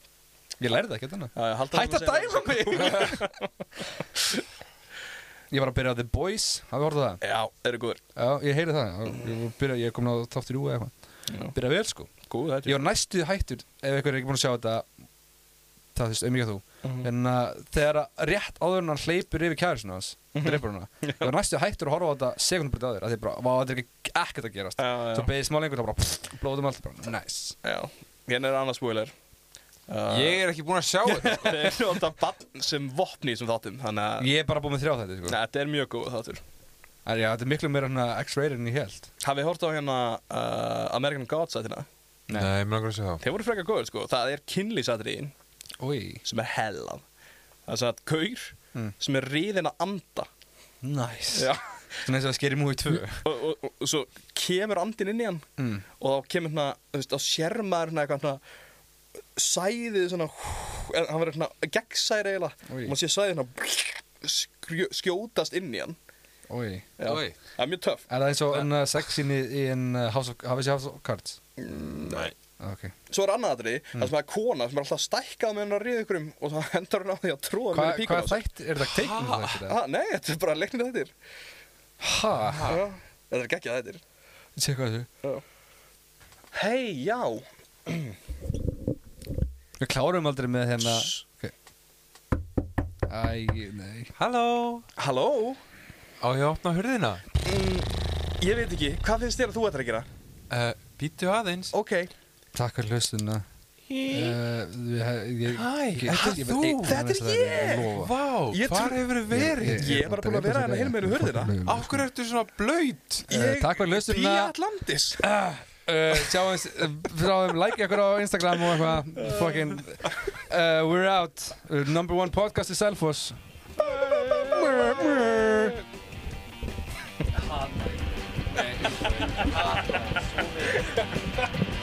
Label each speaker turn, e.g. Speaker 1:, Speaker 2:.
Speaker 1: Ég lærði það ekki þarna
Speaker 2: Já, já, halda
Speaker 1: Hætt að dæma mig Ég var að byrja á The Boys Hafið horfðu það?
Speaker 2: Já, eru góður
Speaker 1: Já, ég heyri það Ég, var að byrja, ég er komin á þátt í rúi eða
Speaker 2: Já.
Speaker 1: eitthvað Byrja vel sko
Speaker 2: Góð,
Speaker 1: Ég var næstuð hættur Ef einhver er ekki búin að sjá þetta það þvist, um ekki að þú
Speaker 2: Mhm.
Speaker 1: en uh, þegar að rétt áður en hann hleypur yfir kæristuna hans
Speaker 2: Mhm.
Speaker 1: dreipur hana og er næstu hættur að horfa á þetta sekundum breyta aður að þið bara, vá, þetta er ekki ekkert að gerast
Speaker 2: Já, já.
Speaker 1: svo beðið smá lengur þá bara pff, blóðum allt bara, nice
Speaker 2: Já, hérna er annars spoiler uh,
Speaker 3: Ég er ekki búinn að sjá þetta sko.
Speaker 2: Þeir nota bann sem vopni sem þáttum Þannig að
Speaker 1: ég er bara búinn með þrjá þetta, sko
Speaker 2: Nei, þetta er mjög góð þáttur
Speaker 1: en já, þetta er miklu meira svona X-rated en ég held
Speaker 2: Hafið þið hórt á hérna uh, American Gods sætina
Speaker 1: Nei.
Speaker 3: Nei, mér langar að sjá það
Speaker 2: Þeir voru frekar góður sko Það er kynlýsatriðin
Speaker 1: Úi,
Speaker 2: sem er hellað Það er svona gaur
Speaker 1: Mm.
Speaker 2: sem er riðin að anda
Speaker 1: nice
Speaker 2: Já
Speaker 1: svona eins og að skeri múið tvö
Speaker 2: og, og, og, og svo kemur andin inn í hann
Speaker 1: Mm.
Speaker 2: og þá kemur hérna, þú veist, þá sér maður hérna eitthvað hérna sæðið svona, hú, er- hann verður hérna gegnsæri eiginlega,
Speaker 1: Oj.
Speaker 2: og maður sé sæðið hérna skrjó- skjótast inn í hann
Speaker 1: Úi
Speaker 2: Já.
Speaker 3: Oj.
Speaker 2: það er mjög töff
Speaker 1: Er það eins og en, uh, sexin í, í en uh, House of, hafið sér House of Cards?
Speaker 2: Nei.
Speaker 1: Ok.
Speaker 2: svo er annað aðri, mm. það sem er kona sem er alltaf stækkað með hennar riðið ykkurum og þá hendur hann á því að tróða
Speaker 1: Hva,
Speaker 2: með píkur
Speaker 1: hvað þætt, er þetta teiknum
Speaker 3: Ha?
Speaker 1: þættir? eða?
Speaker 2: ah, nei, þetta er bara leiknir þættir
Speaker 1: Ha? Ha?
Speaker 2: Já. þetta er geggjað þættir
Speaker 1: Sér hvað þessu?
Speaker 2: hei, já
Speaker 1: Við klárum aldrei með hérna... Ok. Æ, nei.
Speaker 3: Halló
Speaker 2: halló,
Speaker 3: Á ég að opna hurðina?
Speaker 2: Mm, ég veit ekki, hvað finnst þér að þú ættir að gera?
Speaker 3: Uh, Býtu aðeins
Speaker 2: ok,
Speaker 1: Takk fyrir hlustuna. Uh, ég,
Speaker 3: Hæ,
Speaker 1: ég-
Speaker 3: ert það
Speaker 1: ég-
Speaker 3: þú?
Speaker 1: ég-
Speaker 2: Þetta er
Speaker 1: veist það,
Speaker 2: ég!
Speaker 1: lofa.
Speaker 3: Vá,
Speaker 2: Ég
Speaker 3: hvar
Speaker 2: trú-
Speaker 3: hefur þið verið?
Speaker 2: ég- er bara búinn að vera hérna hinum megin við hurðina.
Speaker 3: Akkur ertu svona blöyt?
Speaker 1: Eh,
Speaker 2: Ég
Speaker 1: takk fyrir hlustuna.
Speaker 2: bý Atlantis
Speaker 1: Uh, sjáum frá þeim, like ykkur á Instagram og eitthvað. Fucking, uh, we're out. Uh, Number one podcast í Selfoss.